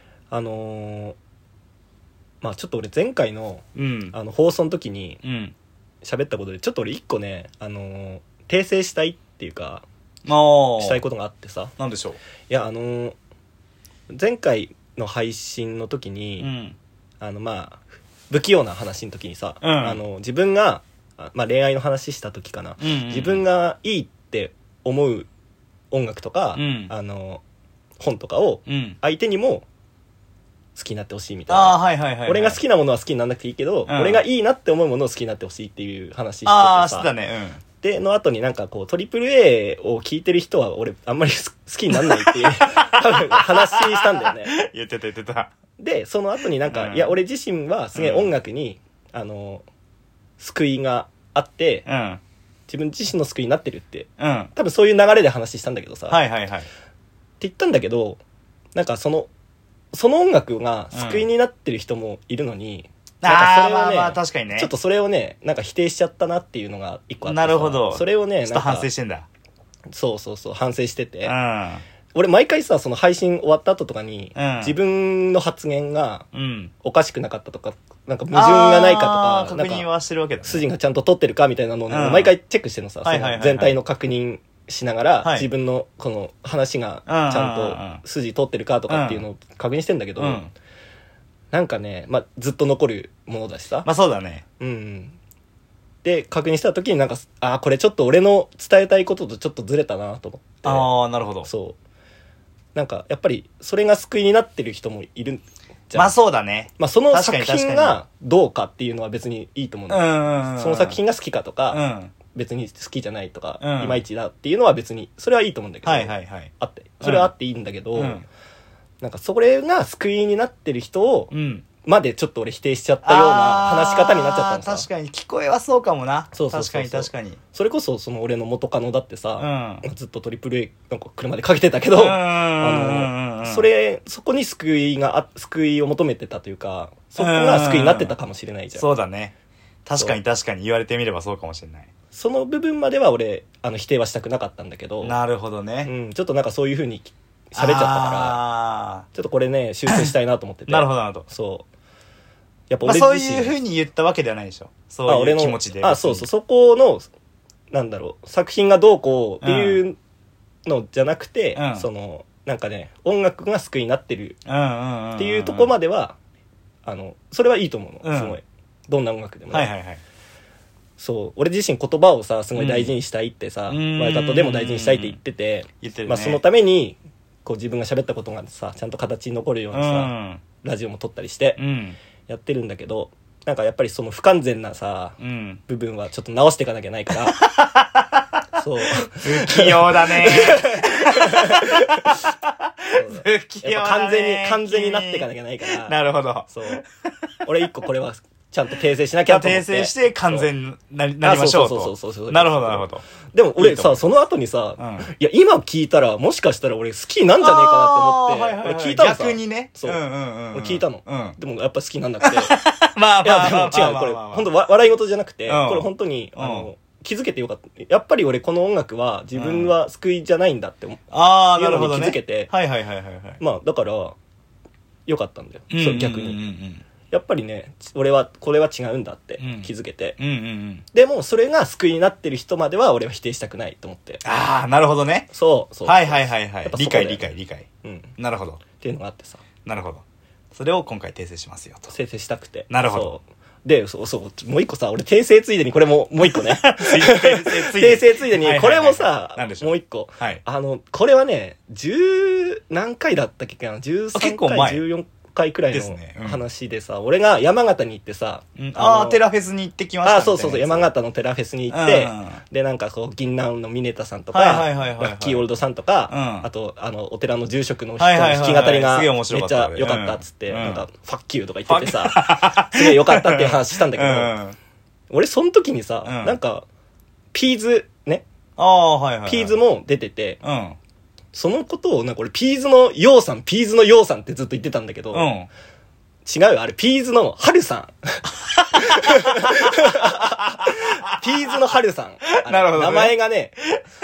あのーまあちょっと俺前回のうんあの放送の時にうん喋ったことでちょっと俺一個ね、あのー訂正したいっていうかああしたいことがあってさなんでしょいやあのー前回の配信の時うに、うんあのまあ不器用な話の時にさ、うんあの自分が、あまあ、恋愛の話した時かな、うんうん自分がいいって思う音楽とか、うんあの本とかをうん相手にも好きになってほしいみたいああな、はいはいはいはい俺が好きなものは好きにならなくていいけど、うん俺がいいなって思うものを好きになってほしいっていう話しててああしさてたねでの後になんかこうトリプル a を聞いてる人は俺あんまり好好きにな らない っていう多分話したんだよねうん 言ってた言ってたでその後になんか、うんいや俺自身はすげえ音楽に、あの救いがあってうん自分自身の救いになってるってうんは多分そういう流れで話したんだけどさ、っいはいはいて言ったんだけどなんかそのその音楽が救いになってる人もいるのに、なんかあそあれをまあねまあ確かにねちょっとそれをねなんか否定しちゃったなっていうのが一個あってさなるほどそれをねちょっと反省ししてんだそうそうそう反省しててう俺毎回さその配信終わった後とかに、うん自分の発言がんうんおかしくなかったとかなんか矛盾がないかあとかーな確認んかはしてるわけだね筋がちゃんと取ってるかみたいなのをねうん毎回チェックしてるのさはいはいはいはいその全体の確認しながら、はい自分のこの話がちうんうんうんゃんと筋取ってるかとかっていうのを確認してんだけど、うんなんかね、まあ、ずっと残るものだしさ、まあそうだねうんうんで確認した時になんかああこれちょっと俺の伝えたいこととちょっとずれたなと思ってああなるほどそうなんかやっぱりそれが救いになってる人もいるじゃんまあそうだねまあ、その確か作に品がどうかっていうのは別にいいと思うんうだよ、んうんその作品が好きかとか、うん別に好きじゃないとか、うんいまいちだっていうのは別にそれはいいと思うんだけど、はいはいはいあってそれはあっていいんだけど、うんなんかそれが救いになってる人をうんまでちょっと俺否定しちゃったような話し方になっちゃったのあさー確かに聞こえはそうかもなそうそうそうそう確かに確かにそれこそその俺の元カノだってさ、うんずっとトリプル a なんか車でかけてたけど、ああのそれそこに救いがあ救いを求めてたというかそこが救いになってたかもしれないじゃんそうだね確かに確かに言われてみればそうかもしれないその部分までは俺あの否定はしたくなかったんだけど、なるほどうねん、ちょっとなんかそういうふうに喋っちゃったからかちょっとこれね修正したいなと思っててなるほどなるほどそうやっぱまあ俺そう自い身うふうに言ったわけではないでしょまあそうい俺うの気持ちであそうそううそこのなんだろう作品がどうこうっていうのじゃなくて、うんそのなんかね音楽が救いになってるうんうんうんんっていうとこまででは、あのそれはいいと思うの、うんすごいどんな音楽でもね、はいはいはいそう俺自身言葉をさすごい大事にしたいってさうんワイカットでも大事にしたいって言ってて、言ってるまねあ、そのためにこう自分が喋ったことがさちゃんと形に残るようにさ、ラジオも撮ったりしてうんうんやってるんだけどなんかやっぱりその不完全なさうん部分はちょっと直していかなきゃないから そう不器用だね不器用だねやっぱ完全に完全になっていかなきゃないからなるほどそう俺一個これはちゃんと訂正しなきゃと思っ訂て正して完全になりなりましょうあそうそうそうそうそうと。なるほど、なるほど。でもい俺いと思さうその後にさ、うんいや今聞いたらもしかしたら俺好きなんじゃねえかなって思って、あーはいはいはい俺聞いたのさ逆にね。そう、んうんうん俺聞いたのうん。まあでもやっぱ好きなんなくて い まあまやあでまあまあも違うまあこれまあまあ本当わ笑い事じゃなくて、うんこれ本当にあうの、気づけてよかったやっぱり俺この音楽は自分は救いじゃないんだって思う、ああ、なるほどね。いうのに気づけてはいはいはいはいはい。まあだからよかったんだよ、んそう逆にに。やっぱりね俺はこれは違うんだってうん気づけて、うんうんうん。でもそれが救いになってる人までは俺は否定したくないと思ってああ、なるほどね。そうそうはいはいはいはやいっぱ。そ理こで解理解理解。うん、っなるほど。ていうのがあってさなるほど。それを今回訂正しますよと。訂正したくてなるほどそうでそうそうもう一個さ俺訂正ついでにこれももう一個 ね訂訂正ついでにこれもさなんでしょもうう。一個はい。あのこれはね10何回だったっけかな13あ結回構前14回くらいですねうのん話でさ俺が山形に行ってさうんああ、のテラフェスに行ってきましたあみたいなやつ。そうそうそう山形のテラフェスに行って、うんでなんかこう銀杏のミネタさんとかはいはいはいはいはいラッキーオールドさんとか、うんあとあのお寺の住職の人のはいはいはい弾き語りがすげえめっ面ちゃ白か良ったよねかったっつって、うんなんか「ファッキュー」とか言っててさ すげえ良かったっていう話したんだけど、うん。俺その時にさ、うんなんかピーズねああ、はいはいはい。ピーズも出てて、うん。そのことをなんか俺ピーズのようさんピーズのようさんってずっと言ってたんだけど、うん。違うよあれピーズの春さん ピーズのハルさん。あれなるほどね名前がね、